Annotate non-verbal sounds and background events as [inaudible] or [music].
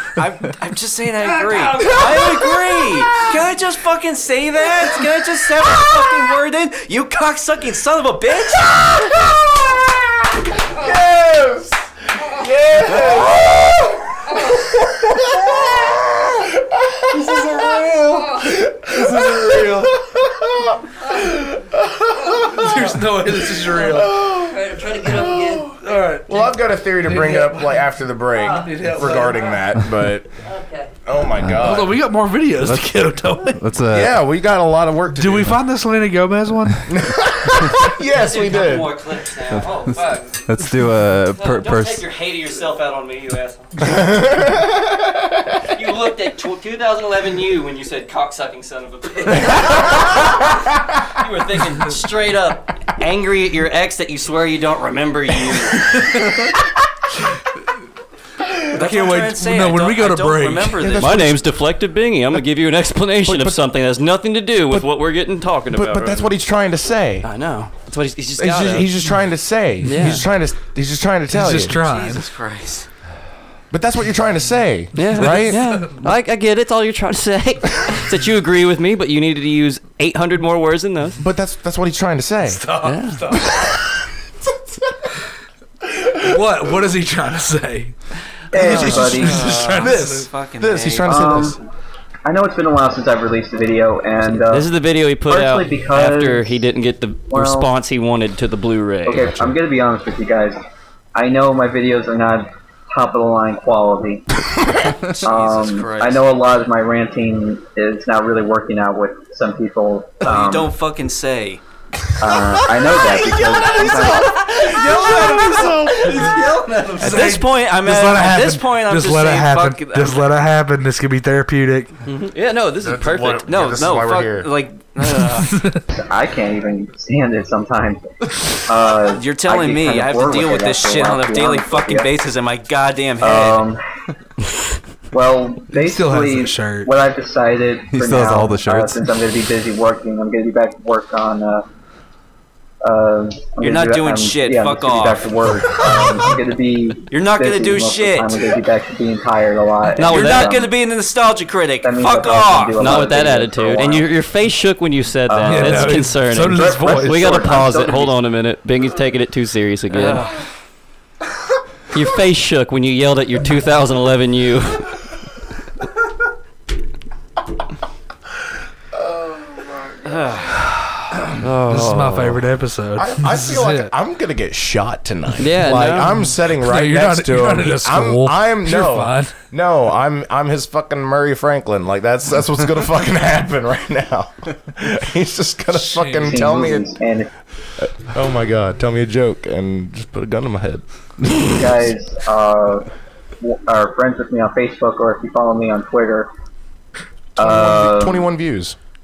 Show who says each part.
Speaker 1: I'm, I'm just saying I agree. I agree. Can I just fucking say that? Can I just have a fucking word in? You cocksucking son of a bitch!
Speaker 2: Yes! Yes! this isn't real. This isn't real.
Speaker 3: There's no way this is real. All right.
Speaker 2: [laughs] Well, I've got a theory to bring up like after the break [laughs] regarding that, but oh my god.
Speaker 3: Hold on, we got more videos to go, don't we?
Speaker 4: Let's uh,
Speaker 2: yeah, we got a lot of work to do.
Speaker 3: Do we find this Selena Gomez one?
Speaker 2: Yes, we did.
Speaker 5: More clips now. Oh fuck!
Speaker 4: let's do a per-
Speaker 5: Don't take
Speaker 4: pers-
Speaker 5: your hate of yourself out on me, you
Speaker 6: [laughs]
Speaker 5: asshole. you looked at tw 2011 you when you said cocksucking son of a bitch. you were thinking straight up, angry at your ex that you swear you don't remember you.
Speaker 3: can't
Speaker 1: That's what I'm
Speaker 3: wait.
Speaker 1: trying to say.
Speaker 3: No,
Speaker 1: I
Speaker 3: when
Speaker 1: don't-
Speaker 3: we go to
Speaker 1: I don't
Speaker 3: break.
Speaker 1: remember this.
Speaker 5: My name's Deflective Bingy. I'm gonna give you an explanation of something that has nothing to do with what we're getting talking
Speaker 2: But but that's what he's trying to say.
Speaker 5: I know. That's what he's, he's just
Speaker 2: He's
Speaker 5: got
Speaker 2: just,
Speaker 5: it.
Speaker 2: he's just trying to say.
Speaker 5: Yeah.
Speaker 2: He's just trying to. He's just trying to tell
Speaker 3: He's
Speaker 2: you.
Speaker 3: just trying.
Speaker 1: Jesus Christ.
Speaker 2: but that's what you're trying to say,
Speaker 5: Yeah.
Speaker 2: [laughs] right?
Speaker 5: Yeah. I, I get it. It's all you're trying to
Speaker 2: [laughs]
Speaker 5: say. It's that you agree with me, but you needed to use 800 more words than those.
Speaker 2: But that's that's what he's trying to say.
Speaker 3: What? What is he trying to say?
Speaker 6: everybody.
Speaker 3: this.
Speaker 1: Fucking
Speaker 2: This he's trying to say this.
Speaker 6: Um, I know it's been a while since I've released a video, and uh,
Speaker 5: This is the video he put
Speaker 6: Partially
Speaker 5: out
Speaker 6: because-
Speaker 5: after he didn't get the
Speaker 6: Well-
Speaker 5: response he wanted to the Blu-ray.
Speaker 6: Okay, I'm gonna be honest with you guys. I know my videos are not top of the line quality.
Speaker 5: [laughs]
Speaker 6: um,
Speaker 1: Christ.
Speaker 6: I know a lot of my ranting is not really working out with some people. Um,
Speaker 1: Don't fucking say.
Speaker 6: uh, I know that because sometimes-
Speaker 1: At this point, I'm
Speaker 3: Just
Speaker 1: at,
Speaker 3: let it
Speaker 1: at
Speaker 3: happen.
Speaker 1: this point, I'm just,
Speaker 3: just, let it
Speaker 1: saying,
Speaker 3: happen.
Speaker 1: fuck.
Speaker 3: Just let it happen. This could be therapeutic.
Speaker 5: Yeah, no, this is perfect.
Speaker 2: what-
Speaker 1: no,
Speaker 2: Yeah, this is
Speaker 1: no,
Speaker 2: why we're
Speaker 1: fuck.
Speaker 2: here. [laughs]
Speaker 1: Like, uh, ugh.
Speaker 6: I can't even stand
Speaker 1: [laughs]
Speaker 6: it sometimes. Uh,
Speaker 1: you're telling
Speaker 6: get
Speaker 1: me
Speaker 6: kinda
Speaker 1: I have to
Speaker 6: bored
Speaker 1: deal with
Speaker 6: it
Speaker 1: this
Speaker 6: after
Speaker 1: shit
Speaker 6: while,
Speaker 1: on
Speaker 6: to
Speaker 1: a
Speaker 6: be
Speaker 1: daily
Speaker 6: honest with
Speaker 1: fucking
Speaker 6: you.
Speaker 1: basis in my goddamn head.
Speaker 4: [laughs]
Speaker 6: Um, well, basically,
Speaker 3: still has that shirt.
Speaker 6: what I've decided
Speaker 4: He
Speaker 6: for
Speaker 4: still has
Speaker 6: now,
Speaker 4: all the
Speaker 6: uh,
Speaker 4: shirts.
Speaker 6: since I'm going to be busy working, I'm going to be back to work on uh, Uh, I'm
Speaker 1: You're
Speaker 6: gonna
Speaker 1: not
Speaker 6: be-
Speaker 1: doing
Speaker 6: I'm-
Speaker 1: shit,
Speaker 6: Yeah,
Speaker 1: fuck
Speaker 6: I'm
Speaker 1: off.
Speaker 6: just
Speaker 1: [laughs]
Speaker 6: gonna be back to work. Um, I'm gonna be.
Speaker 1: You're not gonna
Speaker 6: busy
Speaker 1: do
Speaker 6: most of the
Speaker 1: shit.
Speaker 6: time. I'm gonna be back to being tired a lot.
Speaker 5: Not
Speaker 1: You're
Speaker 5: with
Speaker 1: not
Speaker 5: that-
Speaker 1: gonna be a nostalgia critic.
Speaker 6: That means
Speaker 1: Fuck
Speaker 6: I'm not gonna do
Speaker 1: off.
Speaker 6: a
Speaker 5: Not
Speaker 6: lot
Speaker 5: with
Speaker 6: of
Speaker 5: that
Speaker 6: videos Oh, for a
Speaker 5: attitude. And
Speaker 6: while.
Speaker 5: your, your face shook when you said that.
Speaker 3: [laughs] Yeah,
Speaker 5: That's
Speaker 3: no, it's-
Speaker 5: concerning.
Speaker 3: So did his voice.
Speaker 5: we gotta
Speaker 6: short.
Speaker 5: pause
Speaker 6: I'm
Speaker 5: it.
Speaker 6: still
Speaker 5: Hold on a minute. Bingy's taking it too serious again. [laughs] your face shook when you yelled at your 2011 you. [laughs]
Speaker 3: This is my favorite [laughs] episode.
Speaker 2: I, I
Speaker 3: This
Speaker 2: feel
Speaker 3: is
Speaker 2: like
Speaker 3: it.
Speaker 2: I'm gonna get shot tonight.
Speaker 5: Yeah,
Speaker 2: like
Speaker 5: no.
Speaker 2: I'm
Speaker 3: [laughs]
Speaker 2: sitting right
Speaker 3: you're
Speaker 2: next
Speaker 3: not-
Speaker 2: to
Speaker 3: you're
Speaker 2: him.
Speaker 3: not at a
Speaker 2: I'm-
Speaker 3: school.
Speaker 2: I'm,
Speaker 3: You're
Speaker 2: no,
Speaker 3: fine.
Speaker 2: no. I'm I'm his fucking Murray Franklin. Like that's that's what's
Speaker 3: [laughs]
Speaker 2: gonna fucking happen right now. [laughs] He's just gonna fucking
Speaker 6: Seeing
Speaker 2: tell me. A,
Speaker 6: movies, and if
Speaker 2: oh my god, tell me a joke and just put a gun in my head.
Speaker 6: you guys uh, w- are friends with me on Facebook or if you follow me on Twitter, uh,
Speaker 2: Twenty-one views.